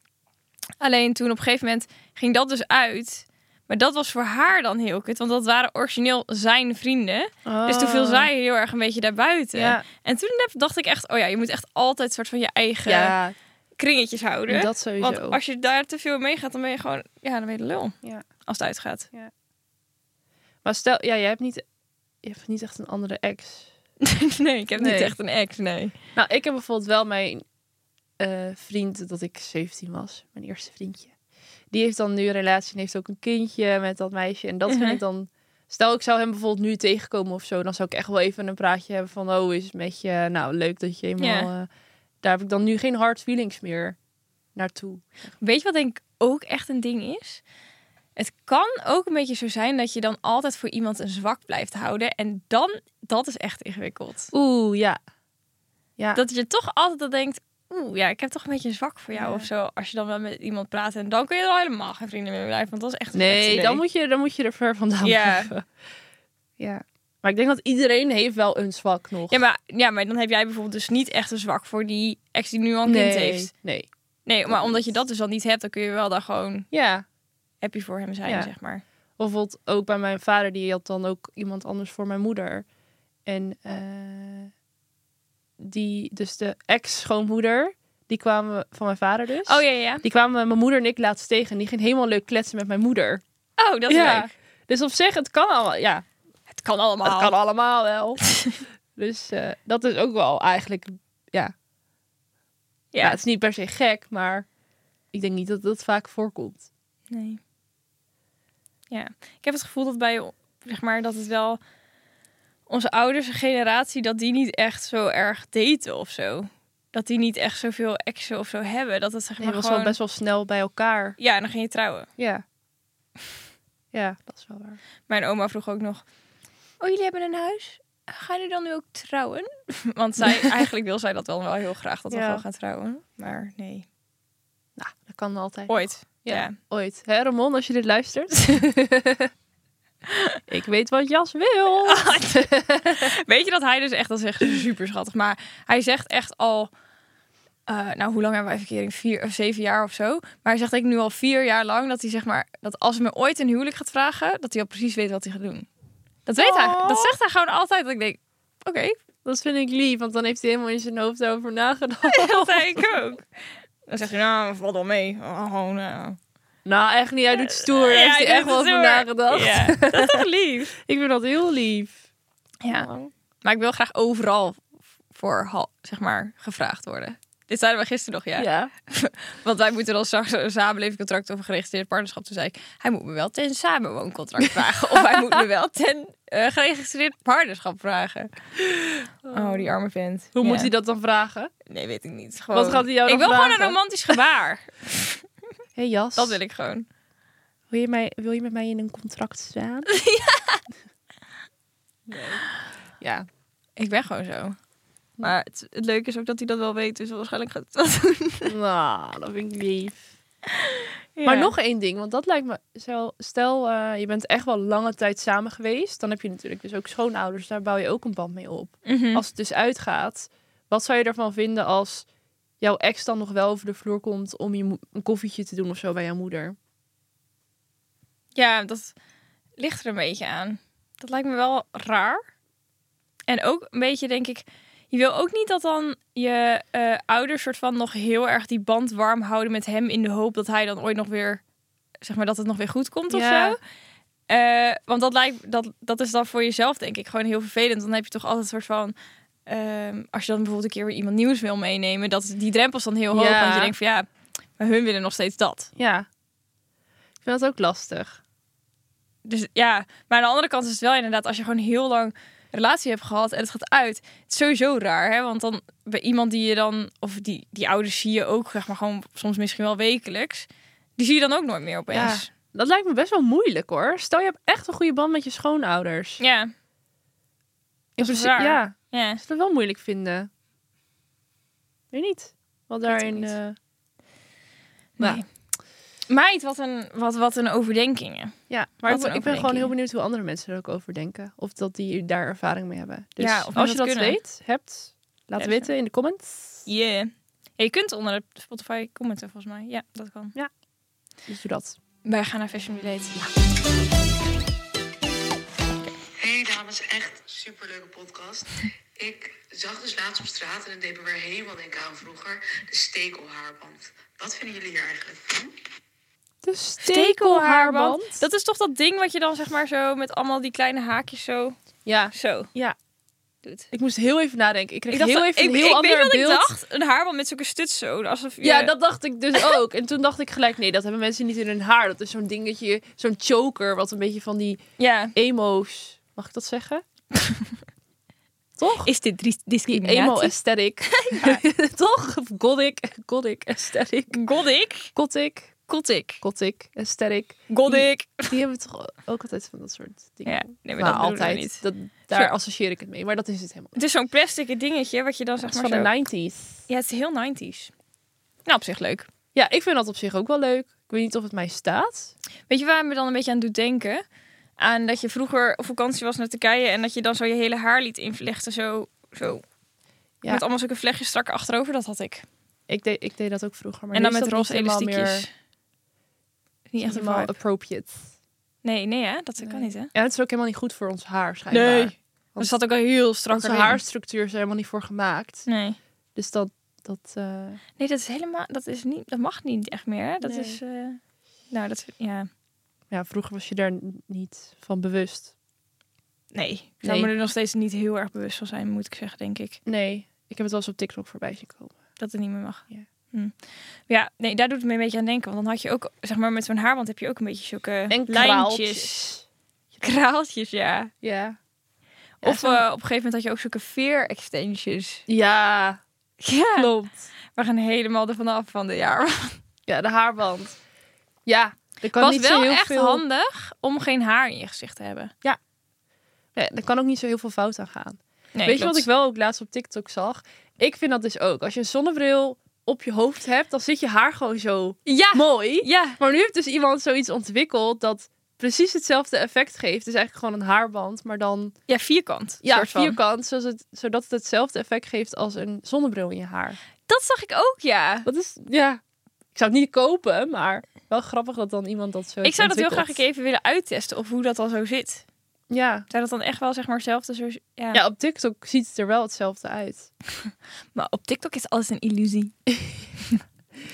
Alleen toen op een gegeven moment ging dat dus uit. Maar dat was voor haar dan heel kut, want dat waren origineel zijn vrienden. Dus toen viel zij heel erg een beetje daarbuiten. Ah. Oh. Ja, En toen heb- dacht ik echt, oh ja, je moet echt altijd soort van je eigen ja kringetjes houden. dat sowieso. eh, Want als je daar te veel mee gaat, dan ben je gewoon, ja, dan ben je de lul. Ja. Als het uitgaat. Maar stel, ja, jij hebt niet, je hebt niet echt een andere ex. nee, ik heb niet Nee. echt een ex, nee. Nou, ik heb bijvoorbeeld wel mijn eh, vriend dat ik 17 was, mijn eerste vriendje. Die heeft dan nu een relatie en heeft ook een kindje met dat meisje. En dat vind Mhm. ik dan. Stel, ik zou hem bijvoorbeeld nu tegenkomen of zo, dan zou ik echt wel even een praatje hebben van, oh, is het met je? Nou, leuk dat je eenmaal. eh, daar heb ik dan nu geen hard feelings meer naartoe. Weet je wat denk ik ook echt een ding is? Het kan ook een beetje zo zijn dat je dan altijd voor iemand een zwak blijft houden. En dan, dat is echt ingewikkeld. Oeh, ja. Ja. Dat je toch altijd al denkt, oeh, ja, ik heb toch een beetje een zwak voor jou Ja. of zo. Als je dan wel met iemand praat en dan kun je er al helemaal geen vrienden meer mee blijven. Want dat is echt een slecht Nee, idee. dan moet, je, dan moet je er ver vandaan Ja. blijven. Ja. Maar ik denk dat iedereen heeft wel een zwak nog. Ja maar, ja, maar dan heb jij bijvoorbeeld dus niet echt een zwak voor die ex die nu al een nee. kind heeft. Nee. Nee, maar omdat je dat dus al niet hebt, dan kun je wel daar gewoon Ja. happy voor hem zijn, Ja. zeg maar. Of bijvoorbeeld ook bij mijn vader, die had dan ook iemand anders voor mijn moeder. En eh, die, dus de ex-schoonmoeder, die kwamen van mijn vader dus. Oh ja, ja. Die kwamen mijn moeder en ik laatst tegen. En die ging helemaal leuk kletsen met mijn moeder. Oh, dat is Ja. leuk. Dus op zich, het kan allemaal. Ja, Het kan allemaal. Het kan allemaal wel. dus eh, dat is ook wel eigenlijk, ja. Ja. ja. het is niet per se gek, maar ik denk niet dat dat vaak voorkomt. Nee. Ja, ik heb het gevoel dat bij, zeg maar, dat het wel onze ouders een generatie, dat die niet echt zo erg daten of zo. Dat die niet echt zoveel exen of zo hebben. Dat het zeg Nee, maar was gewoon... wel best wel snel bij elkaar. Ja, en dan ging je trouwen. Ja. Ja, dat is wel waar. Mijn oma vroeg ook nog: Oh, jullie hebben een huis? Gaan jullie dan nu ook trouwen? Want zij, eigenlijk wil zij dat wel, wel heel graag dat we Ja. gewoon gaan trouwen. Maar nee. Nou, dat kan altijd. Ooit. Ja. Ja. Ooit. Hè, Ramon, als je dit luistert? ik weet wat Jas wil. Weet je dat hij dus echt, dat is echt super schattig. Maar hij zegt echt al. eh, nou, hoe lang hebben wij verkering? Vier of zeven jaar of zo. Maar hij zegt ik nu al vier jaar lang dat hij zeg maar dat als hij me ooit een huwelijk gaat vragen, dat hij al precies weet wat hij gaat doen. Dat weet hij. Oh. Dat zegt hij gewoon altijd. Dat ik denk, oké, Dat vind ik lief, want dan heeft hij helemaal in zijn hoofd over nagedacht. dat zei ik ook. Dan zegt hij, nou, valt wel mee. Oh, nou. nou, echt niet. Hij doet stoer. Hij heeft ik hij echt doe wel het over door. nagedacht. Ja, dat is toch lief? Ik vind dat heel lief. Ja. Maar ik wil graag overal voor, hal- zeg maar, gevraagd worden. Dit zeiden we gisteren nog, ja. ja. Want wij moeten dan straks een samenlevingscontract of een geregistreerd partnerschap. Toen zei ik, hij moet me wel ten samenwooncontract vragen. of hij moet me wel ten eh, geregistreerd partnerschap vragen. Oh, die arme vent. Hoe Ja. moet hij dat dan vragen? Nee, weet ik niet. Gewoon... Wat gaat hij jou Ik dan wil gewoon een vragen? romantisch gebaar. Hé Jas, dat wil ik gewoon. Wil, je mij, wil je met mij in een contract staan? ja. Ja. Ik ben gewoon zo. Maar het, het leuke is ook dat hij dat wel weet. Dus waarschijnlijk gaat het wel doen. Nou, dat vind ik lief. Maar Ja. nog één ding, want dat lijkt me zo. Stel, eh, je bent echt wel lange tijd samen geweest. Dan heb je natuurlijk dus ook schoonouders. Daar bouw je ook een band mee op. Mhm. Als het dus uitgaat, wat zou je ervan vinden als jouw ex dan nog wel over de vloer komt om je mo- een koffietje te doen of zo bij jouw moeder? Ja, dat ligt er een beetje aan. Dat lijkt me wel raar. En ook een beetje, denk ik, je wil ook niet dat dan je eh, ouders soort van nog heel erg die band warm houden met hem in de hoop dat hij dan ooit nog weer, zeg maar, dat het nog weer goed komt of Ja. zo. Eh, want dat, lijkt, dat, dat is dan voor jezelf, denk ik, gewoon heel vervelend. Dan heb je toch altijd een soort van. ehm, als je dan bijvoorbeeld een keer weer iemand nieuws wil meenemen, dat die drempels dan heel hoog. Ja. Want je denkt van ja, maar hun willen nog steeds dat. Ja, ik vind dat ook lastig. Dus ja, maar aan de andere kant is het wel inderdaad, als je gewoon heel lang een relatie hebt gehad en het gaat uit, het is sowieso raar, hè? Want dan bij iemand die je dan, of die, die ouders zie je ook, zeg maar gewoon soms misschien wel wekelijks, die zie je dan ook nooit meer opeens. Dat lijkt me best wel moeilijk hoor. Stel, je hebt echt een goede band met je schoonouders. Ja, ja. In is principe- raar. ja. Ik zou het wel moeilijk vinden. Weet niet. Wat Weet ik daarin. niet. eh, Nee. Nou. Meid, wat een, wat, wat een overdenkingen. ja, maar ik, Wat een ik ben gewoon overdenking. heel benieuwd hoe andere mensen er ook over denken. Of dat die daar ervaring mee hebben. Dus Ja, of als je we dat dat kunnen. weet, hebt, laat Ja, weten in de comments. Yeah. Ja, je kunt onder de Spotify commenten volgens mij. Ja, dat kan. Dus doe dat. Wij gaan naar Fashion Relate. Hey dames, echt superleuke podcast. Ik zag dus laatst op straat en het deed me weer helemaal denken aan vroeger de stekelhaarband. Wat vinden jullie hier eigenlijk van? De Stekelhaarband. stekelhaarband. Dat is toch dat ding wat je dan zeg maar zo met allemaal die kleine haakjes zo, Ja, zo ja. doet. Ik moest heel even nadenken. Ik kreeg Ik dacht, heel dat- even ik, een heel ik ander weet wat beeld. ik dacht. Een haarband met zulke stuts zo. Alsof je- Ja, dat dacht ik dus ook. En toen dacht ik gelijk, nee, dat hebben mensen niet in hun haar. Dat is zo'n dingetje, zo'n choker, wat een beetje van die Ja. emo's. Mag ik dat zeggen? Toch? Is dit dis- Die discriminatie? emo aesthetic. Toch? Of Gothic, gothic aesthetic. Gothic. Gothic, Gothic. gothic aesthetic. Gothic. Die hebben toch ook altijd van dat soort dingen. Ja, nee, maar Nou, dat altijd. altijd. niet. Dat, daar Zo. associeer ik het mee, maar dat is het helemaal. Het is zo'n plastic dingetje wat je dan Dat zeg maar is van zo... de 90s. Ja, het is heel 90s. Nou, op zich leuk. Ja, ik vind dat op zich ook wel leuk. Ik weet niet of het mij staat. Weet je waar het me dan een beetje aan doet denken? Aan dat je vroeger op vakantie was naar Turkije en dat je dan zo je hele haar liet invlechten. Zo, zo. Ja. Met allemaal zulke vlechtjes strak achterover, dat had ik. Ik deed, ik deed dat ook vroeger. Maar en dan nu is met dat roze niet helemaal elastiekjes. meer- Niet echt helemaal een vibe. appropriate. Nee, nee hè? Dat kan Nee. niet hè? En het is ook helemaal niet goed voor ons haar, schijnbaar. Er zat ook al heel strak Onze erin. haarstructuur is er helemaal niet voor gemaakt. Nee. Dus dat... dat eh, Nee, dat is helemaal. Dat is niet. Dat mag niet echt meer. Hè? Dat Nee. is. eh, nou, dat. Ja. ja, vroeger was je daar n- niet van bewust. Nee. Ik zou me er nog steeds niet heel erg bewust van zijn, moet ik zeggen, denk ik. Nee, ik heb het wel eens op TikTok voorbij zien komen. Dat het niet meer mag. Ja. Hm. Ja, nee, daar doet het me een beetje aan denken. Want dan had je ook, zeg maar, met zo'n haarband heb je ook een beetje zulke lijntjes. Kraaltjes, ja. Ja. of zo'n- eh, op een gegeven moment had je ook zulke veer extensions. Ja, Ja. klopt. We gaan helemaal ervan af van de jaar. Ja, de haarband. Ja, er kan was niet zo wel heel echt veel... handig om geen haar in je gezicht te hebben. Nee, er kan ook niet zo heel veel fout aan gaan. Nee, Weet je klopt. wat ik wel ook laatst op TikTok zag? Ik vind dat dus ook. Als je een zonnebril op je hoofd hebt, dan zit je haar gewoon zo Ja, mooi. Ah. ja. Maar nu heeft dus iemand zoiets ontwikkeld dat precies hetzelfde effect geeft. Dus eigenlijk gewoon een haarband, maar dan ja, vierkant. ja, soort van. vierkant, zodat het, zodat het hetzelfde effect geeft als een zonnebril in je haar. Dat zag ik ook, ja. Dat is, ja. Ik zou het niet kopen, maar wel grappig dat dan iemand dat zo Ik heeft zou dat heel graag ontwikkeld. een keer even willen uittesten of hoe dat dan zo zit. Ja. Zou dat dan echt wel zeg maar hetzelfde zo? Ja. ja, op TikTok ziet het er wel hetzelfde uit. Maar op TikTok is alles een illusie.